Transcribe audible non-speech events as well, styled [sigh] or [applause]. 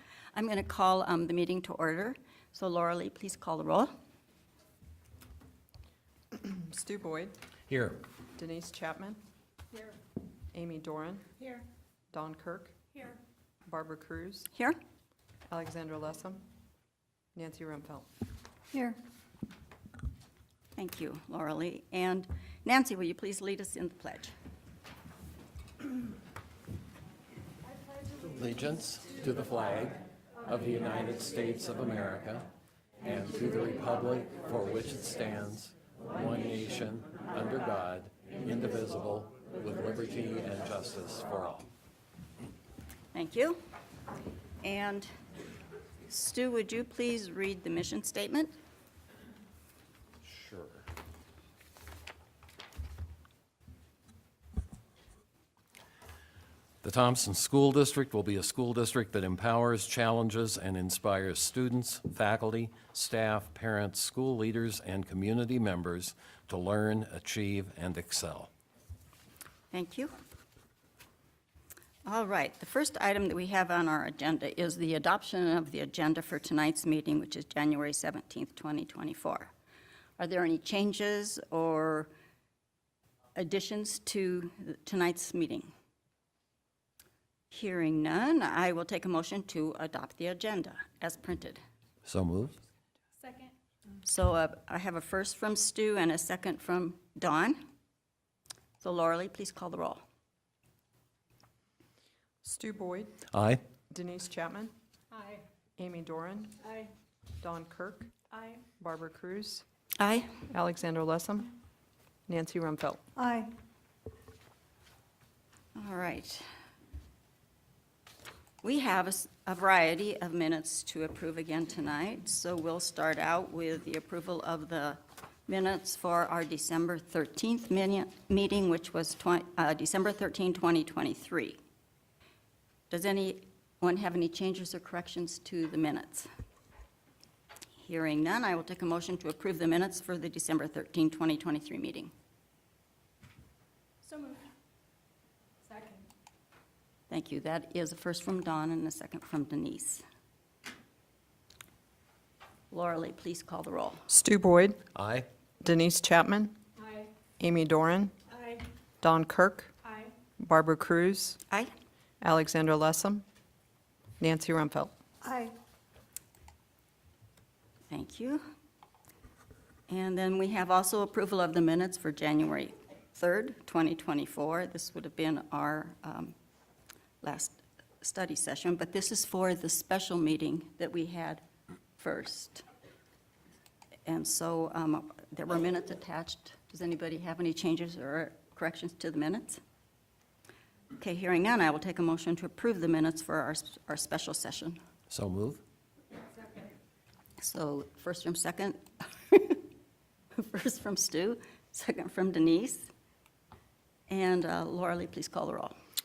I'm going to call um, the meeting to order. So Laura Lee, please call the roll. Stu Boyd, Here. Denise Chapman. Here. Amy Doran. Here. Don Kirk. Here. Barbara Cruz, Here? Alexandra Lessem, Nancy Rumpfelt. Here. Thank you, Laura Lee. And Nancy, will you please lead us in the pledge? Allegiance to the flag of the United States of America and to the republic for which it stands, one nation, under God, indivisible, with liberty and justice for all. Thank you. And Stu, would you please read the mission statement? Sure. The Thompson School District will be a school district that empowers, challenges, and inspires students, faculty, staff, parents, school leaders, and community members to learn, achieve, and excel. Thank you. All right, the first item that we have on our agenda is the adoption of the agenda for tonight's meeting, which is January 17th, 2024. Are there any changes or additions to tonight's meeting? Hearing none, I will take a motion to adopt the agenda as printed. So moved. Second. So uh, I have a first from Stu and a second from Dawn. So Laura Lee, please call the roll. Stu Boyd, Aye. Denise Chapman, Aye. Amy Doran, Aye. Don Kirk, Aye. Barbara Cruz, Aye. Alexandra Lessem, Nancy Rumpfelt. Aye. All right. We have a s- a variety of minutes to approve again tonight, so we'll start out with the approval of the minutes for our December 13th mini- meeting, which was twen- uh, December 13, 2023. Does anyone have any changes or corrections to the minutes? Hearing none, I will take a motion to approve the minutes for the December 13, 2023 meeting. So moved. Second. Thank you. That is a first from Don and a second from Denise. Laura Lee, please call the roll. Stu Boyd, Aye. Denise Chapman, Aye. Amy Doran, Aye. Don Kirk, Aye. Barbara Cruz, Aye. Alexandra Lessem, Nancy Rumpfelt. Aye. Thank you. And then we have also approval of the minutes for January 3rd, 2024. This would have been our um, last study session, but this is for the special meeting that we had first. And so um, there were minutes attached. Does anybody have any changes or corrections to the minutes? Okay, hearing none, I will take a motion to approve the minutes for our, our special session. So moved. So first from second, [laughs] first from Stu, second from Denise. And uh, Laura Lee, please call the roll.